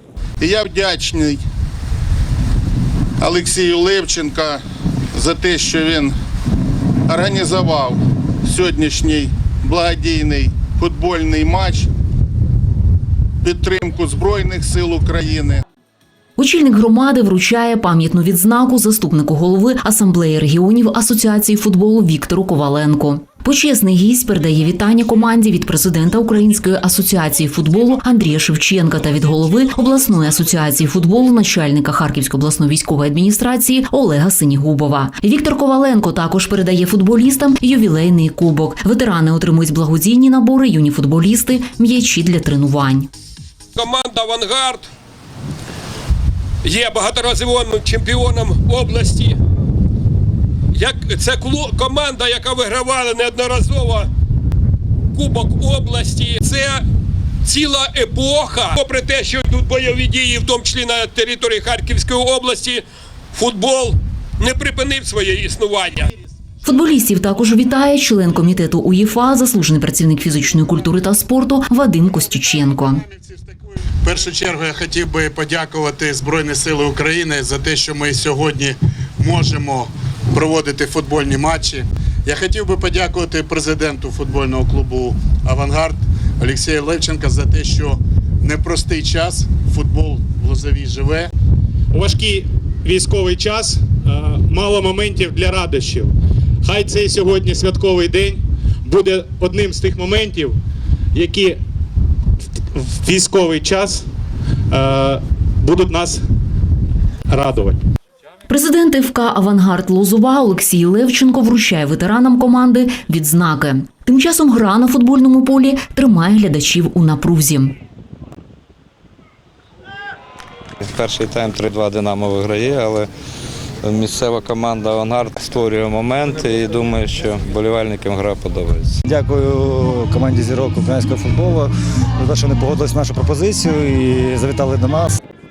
Я вдячний Олексію Левченка за те, що він організував сьогоднішній благодійний футбольний матч підтримку Збройних сил України. Очільник громади вручає пам'ятну відзнаку заступнику голови асамблеї регіонів Асоціації футболу Віктору Коваленко. Почесний гість передає вітання команді від президента Української асоціації футболу Андрія Шевченка та від голови обласної асоціації футболу начальника Харківської обласної військової адміністрації Олега Синігубова. Віктор Коваленко також передає футболістам ювілейний кубок. Ветерани отримують благодійні набори, юні футболісти, м'ячі для тренувань. Команда Авангард є багаторазовим чемпіоном області. Це команда, яка вигравала неодноразово Кубок області. Це ціла епоха. Попри те, що тут бойові дії, в тому числі на території Харківської області, футбол не припинив своє існування. Футболістів також вітає член комітету УЄФА, заслужений працівник фізичної культури та спорту Вадим Костюченко. Першу чергу я хотів би подякувати Збройні Сили України за те, що ми сьогодні можемо проводити футбольні матчі. Я хотів би подякувати президенту футбольного клубу Авангард Олексію Левченка за те, що непростий час футбол в Лозовій живе. у важкий військовий час е, мало моментів для радощів. Хай цей сьогодні святковий день буде одним з тих моментів, які в- військовий час е, будуть нас радувати. Президент ФК Авангард Лозова Олексій Левченко вручає ветеранам команди відзнаки. Тим часом гра на футбольному полі тримає глядачів у напрузі. Перший тайм 3-2 Динамо виграє, але місцева команда Авангард створює моменти і думаю, що болівальникам гра подобається. Дякую команді зірок українського футболу за те, що вони погодились на нашу пропозицію і завітали до нас.